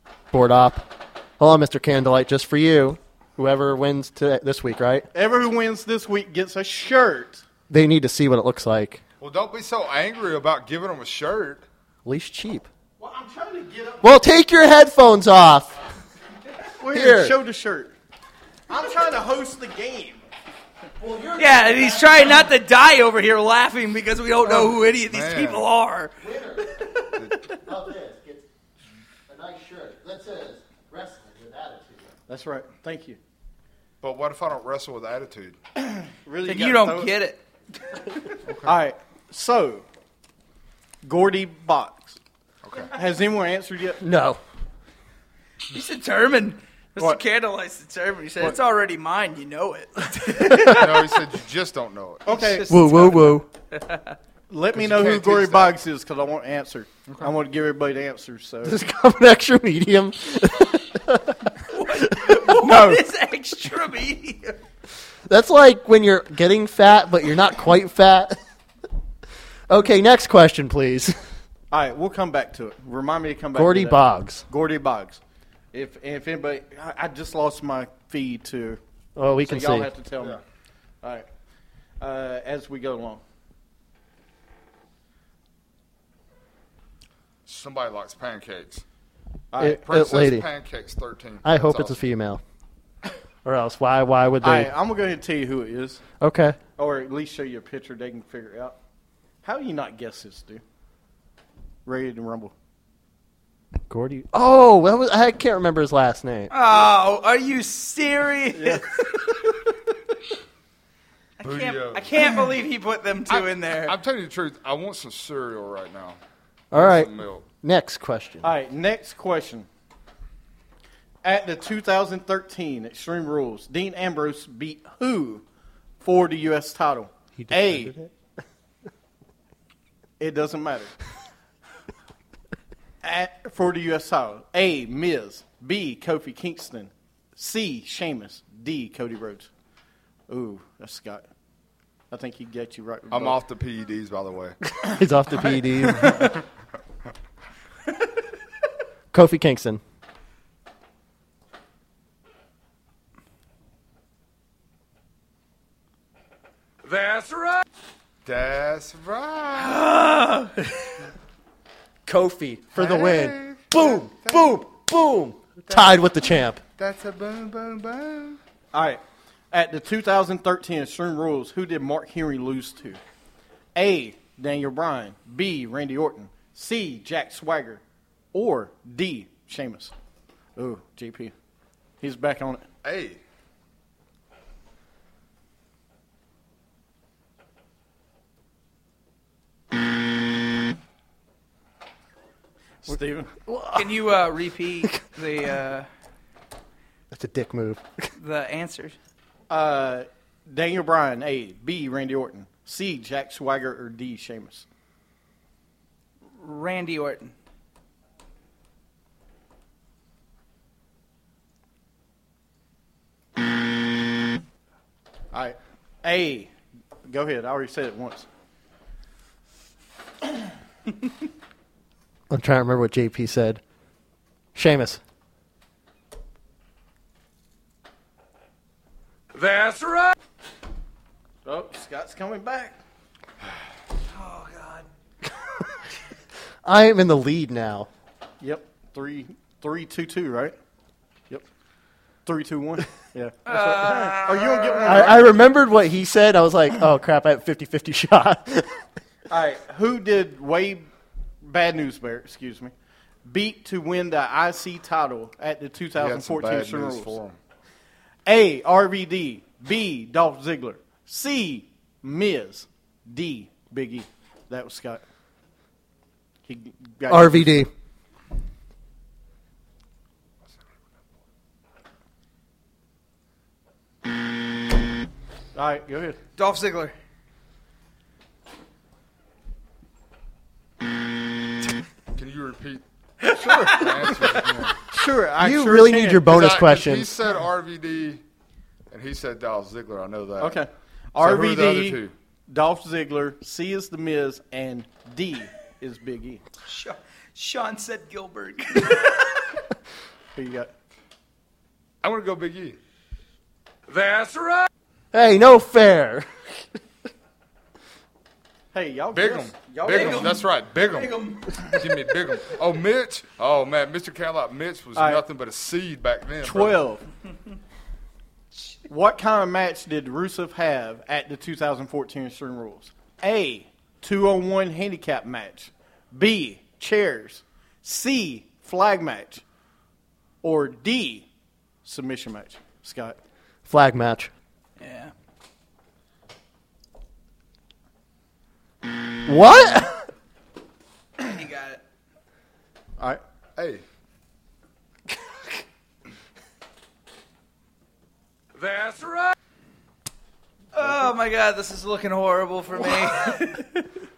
Board op. Hold on, Mr. Candlelight, just for you. Whoever wins to this week, right? Ever who wins this week gets a shirt. They need to see what it looks like. Well, don't be so angry about giving him a shirt. Least cheap. Well, I'm trying to get up. Well, take your headphones off. Well, here, here. show the shirt. I'm trying to host the game. Yeah, and he's trying not to die over here laughing because we don't know who any of these man. people are. That's right. Thank you. But what if I don't wrestle with attitude? Really, If gotta you throw don't get it. All right. So, Gordy Box. Okay. Has anyone answered yet? No. He's determined. Mr. What? Candlelight's determined. He said, "It's already mine. You know it." no, he said you just don't know it. Okay. Whoa, whoa, whoa. Let me know who can't Gordy teach that. Box is because I want answer. I want to give everybody the answer. So Does it come an extra medium? no, it's extra medium. That's like when you're getting fat, but you're not quite fat. okay, next question, please. All right, we'll come back to it. Remind me to come back. Gordy to that. Boggs. Gordy Boggs. If if anybody, I, I just lost my feed to. Oh, we So can y'all see. have to tell me. All right, uh, as we go along. Somebody likes pancakes. All It- right, it- Princess Uh, lady. Pancakes 13. I hope it's That's a awesome. female. Or else, why? Why would all right, they? I'm gonna go ahead and tell you who it is, Okay. or at least show you a picture they can figure it out. How do you not guess this, dude? Ready to rumble. Gordy. Oh, that was, I can't remember his last name. Ah. Oh, are you serious? I Booyah. can't, I can't believe he put them two in there. I'm telling you the truth. I want some cereal right now. All right. Some milk. Next question. All right, next question. At the 2013 Extreme Rules, Dean Ambrose beat who for the U.S. title? A. It. doesn't matter. At, for the U.S. title, A. Miz, B. Kofi Kingston, C. Sheamus, D. Cody Rhodes. Ooh, that's Scott. I think he got you right. with I'm both. off the PEDs, by the way. He's off E the PD. Kofi Kingston. That's right. That's right. Kofi for the win. Boom, boom, boom. Tied with the champ. That's a boom, boom, boom. All right. At the 2013 Extreme Rules, who did Mark Henry lose to? A. Daniel Bryan. B. Randy Orton. C. Jack Swagger. Or D. Sheamus. Ooh, GP. He's back on it. Hey. Steven. Can you uh, repeat the uh, That's a dick move. the answers? Uh, Daniel Bryan. A. B. Randy Orton. C. Jack Swagger. Or D. Sheamus. Randy Orton. All right. A. Go ahead. I already said it once. I'm trying to remember what JP said. Seamus. That's right. Oh, Scott's coming back. I am in the lead now. Yep. Three, three, two, two, right? Yep. Three, two, one. Yeah. That's right. Are you gonna get one? I, I remembered what he said. I was like, oh crap, I have 50 50 shot. All right. Who did Wade Bad News Bear? Excuse me. Beat to win the IC title at the He had some 2014 bad Extreme news Rules? for him. A. RVD. B. Dolph Ziggler. C. Miz. D. Big E. That was Scott. He got RVD. All right. Go ahead. Dolph Ziggler. Can you repeat? Sure. Sure. I you sure really can. need your bonus question. He said RVD, and he said Dolph Ziggler. I know that. Okay. So who are the other RVD, two? Dolph Ziggler, C is The Miz, and D is Big E. Sha- Sean said Gilbert. Who you got? I'm gonna go Big E. That's right. Hey, no fair. Hey, y'all Bigum. guess. Y'all guess. Bigum. That's right. Bigum. Give me Bigum. Oh, Mitch. Oh man, Mr. Cadillac Mitch was All right. nothing but a seed back then. brother. 12. what kind of match did Rusev have at the 2014 Extreme Rules? A. 201 handicap match. B. Chairs. C. Flag match. Or D. Submission match. Scott. Flag match. yeah. What? You got it. All right. Hey, That's right. Oh my god, this is looking horrible for me.